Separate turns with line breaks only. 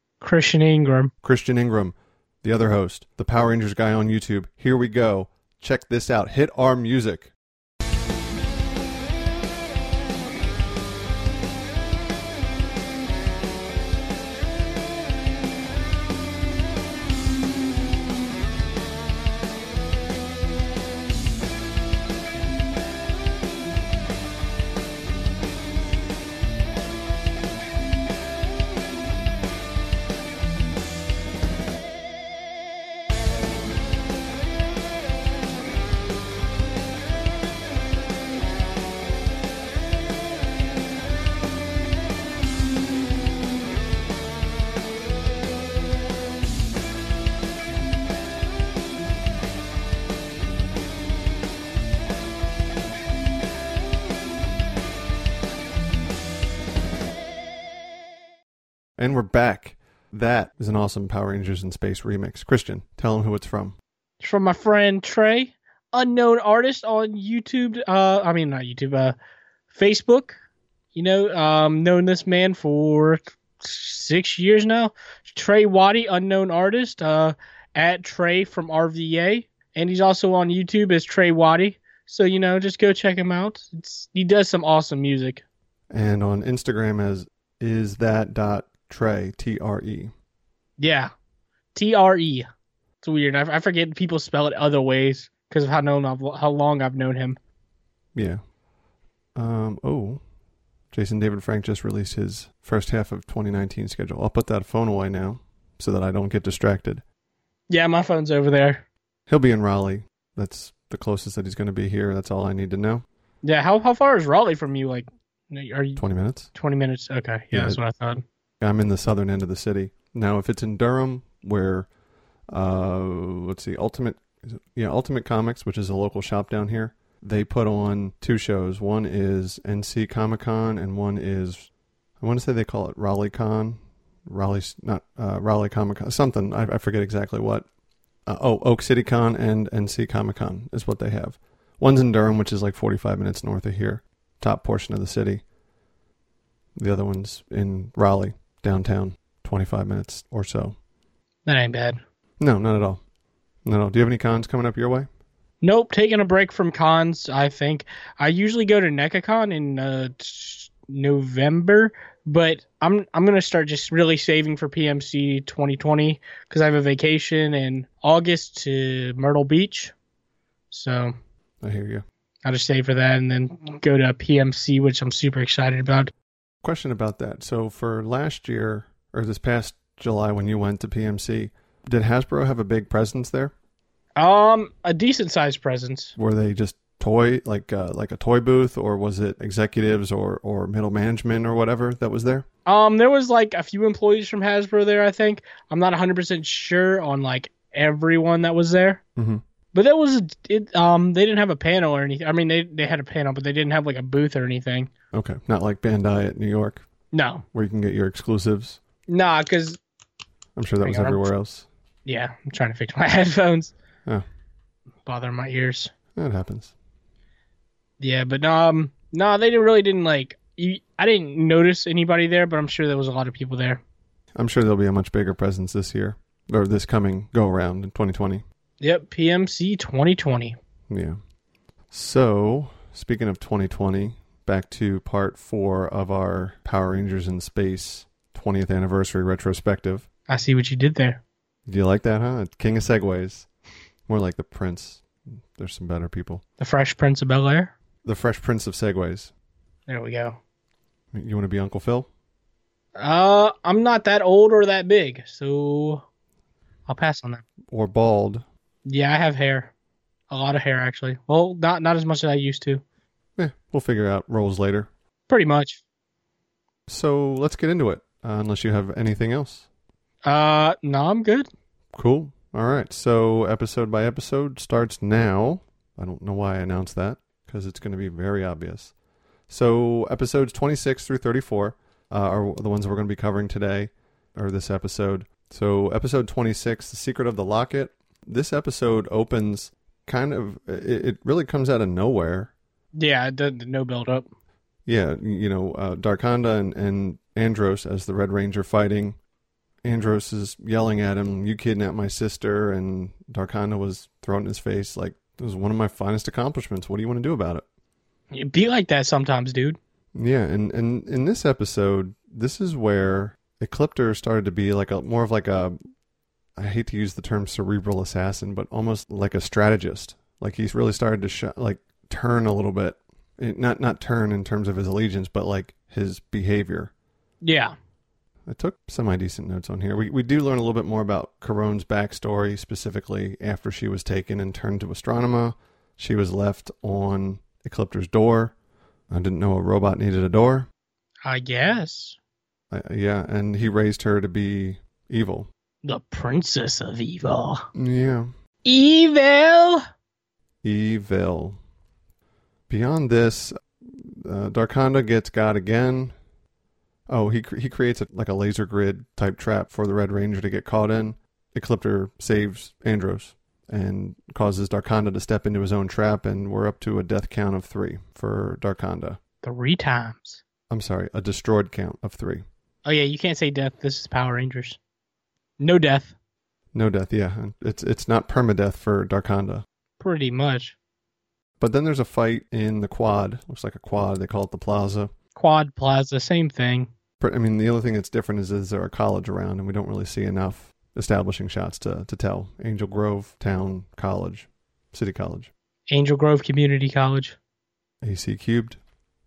Christian Ingram.
Christian Ingram, the other host, the Power Rangers guy on YouTube. Here we go. Check this out. Hit our music. And we're back. That is an awesome Power Rangers in Space remix. Christian, tell them who it's from.
It's from my friend Trey, unknown artist on YouTube. Uh, I mean, not YouTube, uh, Facebook. You know, um, known this man for six years now. Trey Waddy, unknown artist, uh, at Trey from RVA, and he's also on YouTube as Trey Waddy. So you know, just go check him out. It's, he does some awesome music.
And on Instagram as is that dot Trey, T R E.
Yeah, T R E. It's weird. I, I forget people spell it other ways because of how known I've, how long I've known him.
Yeah. Um, oh, Jason David Frank just released his first half of 2019 schedule. I'll put that phone away now so that I don't get distracted.
Yeah, my phone's over there.
He'll be in Raleigh. That's the closest that he's going to be here. That's all I need to know.
Yeah, how how far is Raleigh from you? Like, are you
20 minutes.
twenty minutes? Okay, yeah,
Yeah.
that's what I thought.
I'm in the southern end of the city. Now, if it's in Durham, where, uh, let's see, Ultimate, is it- yeah, Ultimate Comics, which is a local shop down here, they put on two shows. One is NC Comic Con, and one is, I want to say they call it Raleigh Con, Raleigh, not uh, Raleigh Comic Con, something. I, I forget exactly what. Uh, oh, Oak City Con and NC Comic Con is what they have. One's in Durham, which is like 45 minutes north of here, top portion of the city. The other one's in Raleigh, downtown, 25 minutes or so.
That ain't bad.
No, not at all. No, no. Do you have any cons coming up your way?
Nope, taking a break from cons. I think I usually go to NECACon in uh, t- November, but I'm I'm gonna start just really saving for PMC 2020 because I have a vacation in August to Myrtle Beach, so
I hear you.
I'll just save for that and then go to PMC, which I'm super excited about.
Question about that. So for last year or this past July when you went to PMC, did Hasbro have a big presence there?
Um, a decent sized presence.
Were they just toy like uh, like a toy booth or was it executives or or middle management or whatever that was there?
Um, there was like a few employees from Hasbro there. I think I'm not 100 percent sure on like everyone that was there,
Mhm.
but that was it. Um, they didn't have a panel or anything. I mean, they they had a panel, but they didn't have like a booth or anything.
Okay, not like Bandai at New York
No,
where you can get your exclusives.
nah, because
I'm sure that
Hang
was
on.
everywhere else.
yeah, I'm trying to fix my headphones.
Oh.
Bother my ears.
That happens.
Yeah, but um, no, they didn't, really didn't like. You, I didn't notice anybody there, but I'm sure there was a lot of people there.
I'm sure there'll be a much bigger presence this year or this coming go around in 2020.
Yep, PMC 2020.
Yeah. So, speaking of 2020, back to part four of our Power Rangers in Space 20th anniversary retrospective.
I see what you did there.
Do you like that, huh? King of Segways. More like the Prince. There's some better people.
The Fresh Prince of Bel Air.
The Fresh Prince of Segways.
There we go.
You want to be Uncle Phil?
Uh, I'm not that old or that big, so I'll pass on that.
Or Bald?
Yeah, I have hair, a lot of hair actually. Well, not not as much as I used to.
Eh, we'll figure out roles later.
Pretty much.
So, let's get into it, uh, unless you have anything else.
Uh, no, I'm good.
Cool. All right. So episode by episode starts now. I don't know why I announced that because it's going to be very obvious. So episodes 26 through 34 uh, are the ones that we're going to be covering today or this episode. So, episode 26, The Secret of the Locket. This episode opens kind of, it, it really comes out of nowhere.
Yeah, it doesn't no build up.
Yeah, you know, uh, Darkonda and, and Andros as the Red Ranger fighting. Andros is yelling at him, You kidnapped my sister. And Darkonda was thrown in his face, like, It was one of my finest accomplishments. What do you want to do about it?
You be like that sometimes, dude.
Yeah, and, and in this episode, this is where Ecliptor started to be like a more of like a I hate to use the term cerebral assassin, but almost like a strategist. Like he's really started to sh- like turn a little bit, It- not not turn in terms of his allegiance, but like his behavior.
Yeah.
I took semi decent notes on here. We we do learn a little bit more about Caron's backstory specifically after she was taken and turned to Astronema. She was left on Ecliptor's door. I didn't know a robot needed a door.
I guess.
Uh, yeah, and he raised her to be evil.
The Princess of Evil.
Yeah.
Evil!
Evil. Beyond this, uh, Darkonda gets God again. Oh, he cr- he creates a, like a laser grid type trap for the Red Ranger to get caught in. Ecliptor saves Andros and causes Darkonda to step into his own trap, and we're up to a death count of three for Darkonda.
Three times.
I'm sorry, a destroyed count of three.
Oh, yeah, you can't say death. This is Power Rangers. No death,
No death, yeah. It's it's not permadeath for Darkonda.
pretty much.
But then there's a fight in the quad. Looks like a quad. They call it the plaza.
Quad Plaza, same thing.
Per- I mean, the other thing that's different is, is there a college around, and we don't really see enough establishing shots to, to tell. Angel Grove Town College, City College,
Angel Grove Community College.
AC Cubed.